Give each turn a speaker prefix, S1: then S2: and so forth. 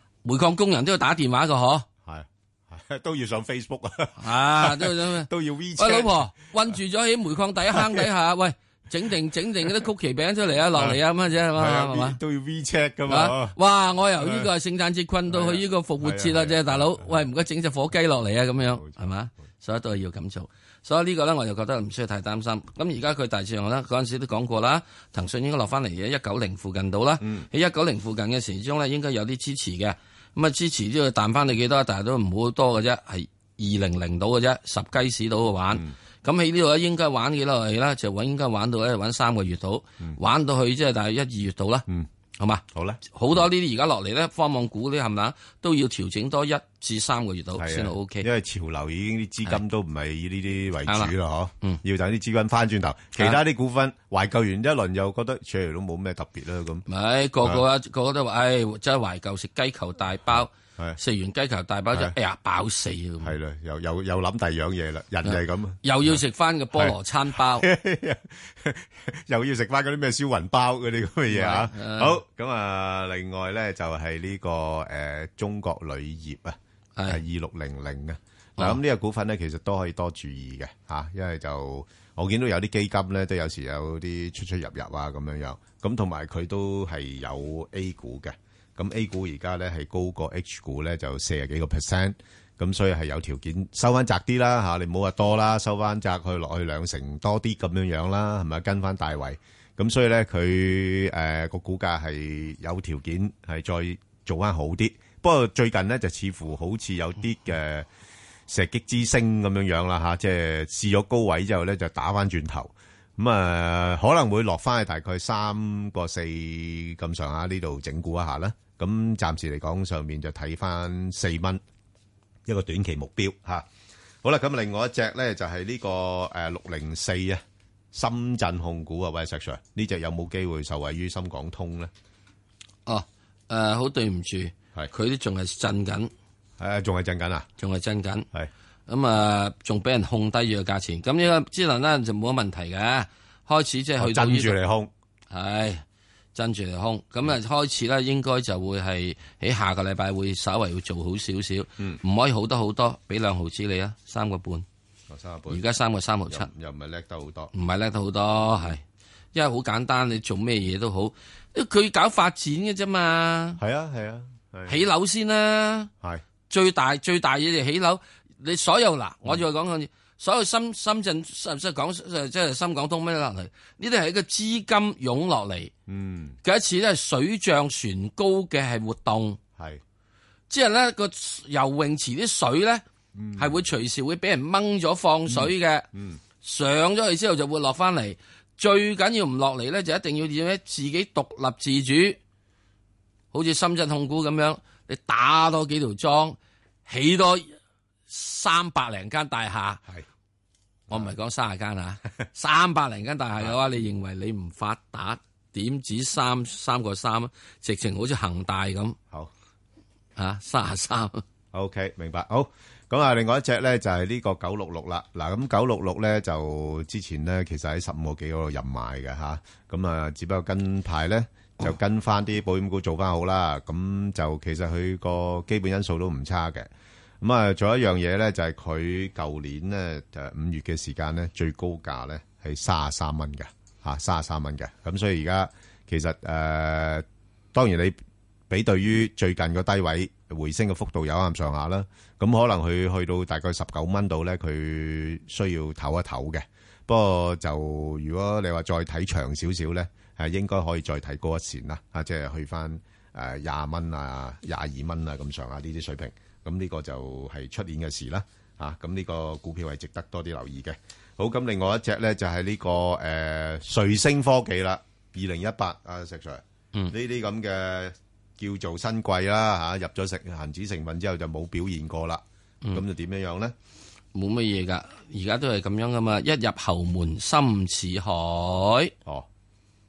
S1: 煤礦工人都要打電話嘅 嗬。
S2: 都要上 Facebook
S1: 啊，都要
S2: 都要 WeChat
S1: 喂，老婆，困住咗喺煤礦底坑底下，喂，整定整定嗰啲曲奇餅出嚟啊，落嚟啊，咁嘅啫，係
S2: 係啊
S1: 嘛，係嘛
S2: V-，都要 WeChat 噶
S1: 啊
S2: 嘛。
S1: 哇！我由呢個聖誕節困到去呢個復活節啦，啫大佬，喂，唔該整只火雞落嚟啊，咁樣係嘛？所以都係要咁做。所以呢個咧，我就覺得唔需要太擔心。咁而家佢大致上咧，嗰陣時都講過啦，騰訊應該落翻嚟嘅一九零附近到啦。喺一九零附近嘅時鐘咧，應該有啲支持嘅。咁啊，支持都要彈翻你幾多，但係都唔好多嘅啫，係二零零到嘅啫，十雞屎到嘅玩。咁喺呢度咧，應該玩幾耐啦？就揾應該玩到咧，玩三個月到，玩到去即係大概一二月到啦。好嘛？
S2: 好啦，
S1: 好多呢啲而家落嚟咧，科網股啲冚唪唥啊都要調整多一至三個月到
S2: 啊
S1: 先好 OK。
S2: 因為潮流已經啲資金都唔係以呢啲為
S1: 啱
S2: 主
S1: 啦
S2: 咯，嗬。要等啲資金翻轉頭，其他啲股份懷舊完一輪又覺得出嚟都冇咩特別啦咁。
S1: 咪個個啊，個個都話，唉，真係懷舊食雞球大包，食完雞球大包就
S2: 係
S1: 哎呀飽死啊咁。
S2: 係啦，又又又諗第二樣嘢啦，人就係咁 啊，
S1: 又要食翻個菠蘿餐包。
S2: 又要食翻嗰啲咩燒雲包嗰啲咁嘅嘢啊
S1: 係啊。
S2: 好，咁啊，另外咧就係呢個誒中國鋁業啊，係二六零零啊。嗱，咁呢個股份咧，其實都可以多注意嘅嚇，因為就我見到有啲基金咧，都有時有啲出出入入啊咁樣樣，咁同埋佢都係有 A 股嘅，咁 A 股而家咧係高過 H 股咧就四十幾個 percent，咁所以係有條件收翻窄啲啦嚇，你唔好話多啦，收翻窄去落去兩成多啲咁樣樣啦，係咪跟翻大圍？咁所以咧，佢誒個股價係有條件係再做翻好啲。不過最近咧就似乎好似有啲嘅射擊之星咁樣樣啦吓，即係試咗高位之後咧就打翻轉頭。咁啊、呃可能會落翻去大概三個四咁上下呢度整固一下啦。咁暫時嚟講，上面就睇翻四蚊一個短期目標吓。好啦，咁另外一隻咧就係呢、個誒六零四啊，深圳控股啊，喂石 Sir，呢只有冇機會受惠於深港通咧？
S1: 哦，誒，好對唔住，佢都仲係震緊。
S2: 誒，仲係震緊啊？
S1: 仲係震緊。
S2: 係。
S1: 咁啊，仲俾人控低咗個價錢。咁呢個之能咧就冇乜問題嘅，開始即係去到
S2: 哦
S1: 呢
S2: 震
S1: 度
S2: 住嚟控。
S1: 係真住嚟空，咁啊開始咧應該就會係喺下個禮拜會稍微會做好少少，唔、可以好得好多，俾兩毫子你啊，三個半，
S2: 哦三個半
S1: 而家三個三毫七，
S2: 又又唔係叻得好多。
S1: 唔係叻得好多，係因為好簡單，你做咩嘢都好，因為佢搞發展嘅啫嘛，
S2: 係啊係啊，係
S1: 起樓先啦，
S2: 係
S1: 最大最大嘢就起樓，你所有嗱，我再講講嘢。所有深深圳即係講即係深港通咩落嚟，呢啲係一個資金湧落嚟，
S2: 嗯，
S1: 嘅一次咧水漲船高嘅係活動，
S2: 係
S1: 之後咧個游泳池啲水咧係、會隨時會俾人掹咗放水嘅，
S2: 嗯
S1: 上咗去之後就會落翻嚟。最緊要唔落嚟咧，就一定要點咧？自己獨立自主，好似深圳控股咁樣，你打多幾條莊，起多三百零間大廈。
S2: 係，
S1: 我唔係講三十間啊， 三百零間大廈
S2: 啊
S1: 嘅話，你認為你唔發達，點止三三個三啊？直情好似恒大咁。
S2: 好
S1: 啊，三十三。
S2: OK，明白。好，咁啊，另外一隻咧就係呢個九六六啦。嗱，咁九六六咧就之前咧其實喺十五個幾嗰度入賣嘅吓，咁啊，只不過跟排咧就跟翻啲保險股做翻好啦。咁就其實佢個基本因素都唔差嘅。咁啊，仲有一樣嘢咧，就係佢舊年咧就係五月嘅時間咧最高價咧係三十三蚊嘅吓，三十三蚊嘅。咁所以而家其實誒、呃，當然你。比對於最近個低位回升嘅幅度有啱上下啦，咁可能佢去到大概十九蚊度咧，佢需要唞一唞嘅。不過就如果你話再睇長少少咧，係應該可以再睇高一線啦，啊，即係去翻誒啊廿蚊啊、廿二蚊啊咁上下呢啲水平。咁呢個就係出年嘅事啦。啊，咁呢個股票係值得多啲留意嘅。好，咁另外一隻咧就係呢、個誒、呃瑞星科技啦，二零一八啊，石 Sir，呢啲咁嘅叫做新貴啦嚇、入咗成恒指成分之後就冇表現過啦，
S1: 嗯
S2: 咁、就點樣樣咧？
S1: 冇乜嘢噶，而家都係咁樣噶嘛，一入侯門深似海。
S2: 哦，